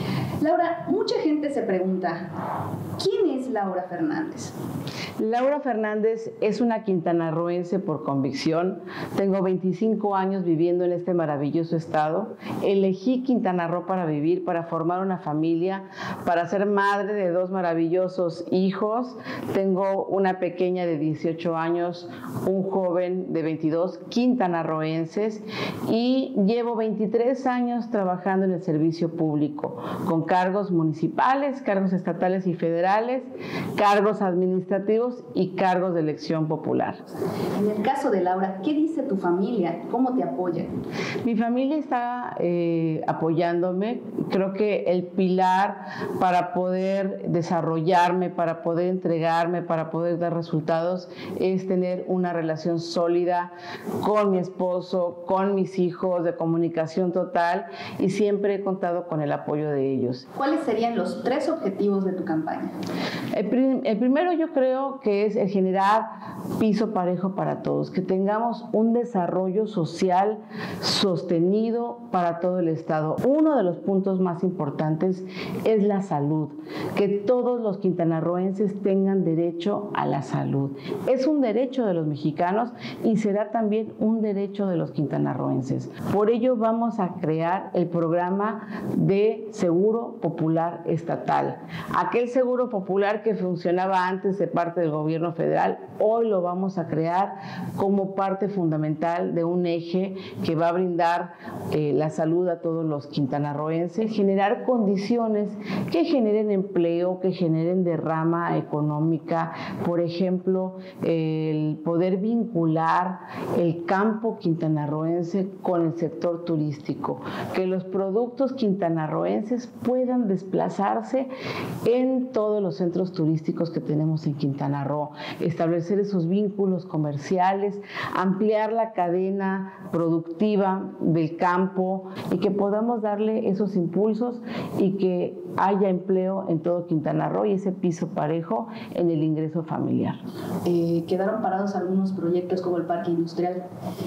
Laura, mucha gente se pregunta, ¿quién es Laura Fernández? Laura Fernández es una quintanarroense por convicción. Tengo 25 años viviendo en este maravilloso estado. Elegí Quintana Roo para vivir, para formar una familia, para ser madre de dos maravillosos hijos. Tengo una pequeña de 18 años, un joven de 22, quintanarroenses, y llevo 23 años trabajando en el servicio público, con cargos municipales, cargos estatales y federales, cargos administrativos y cargos de elección popular. En el caso de Laura, ¿qué dice tu familia? ¿Cómo te apoya? Mi familia está eh, apoyándome. Creo que el pilar para poder desarrollarme, para poder entregarme, para poder dar resultados, es tener una relación sólida con mi esposo, con mis hijos, de comunicación total y siempre he contado con el apoyo de ellos. ¿Cuáles serían los tres objetivos de tu campaña? El, el primero yo creo que es el generar piso parejo para todos, que tengamos un desarrollo social sostenido para todo el Estado. Uno de los puntos más importantes es la salud, que todos los quintanarroenses tengan derecho a la salud. Es un derecho de los mexicanos y será también un derecho de los quintanarroenses. Por ello vamos a crear el programa de Seguro Popular Estatal. Aquel seguro popular que funcionaba antes de parte del gobierno federal, hoy lo vamos a crear como parte fundamental de un eje que va a brindar eh, la salud a todos los quintanarroenses, generar condiciones que generen empleo, que generen derrama económica, por ejemplo, el poder vincular el campo quintanarroense con el sector turístico, que los productos quintanarroenses puedan desplazarse en todos los centros turísticos que tenemos en Quintana Roo, establecer esos vínculos comerciales, ampliar la cadena productiva del campo y que podamos darle esos impulsos y que haya empleo en todo Quintana Roo y ese piso parejo en el ingreso familiar. Eh, quedaron parados algunos proyectos como el parque industrial.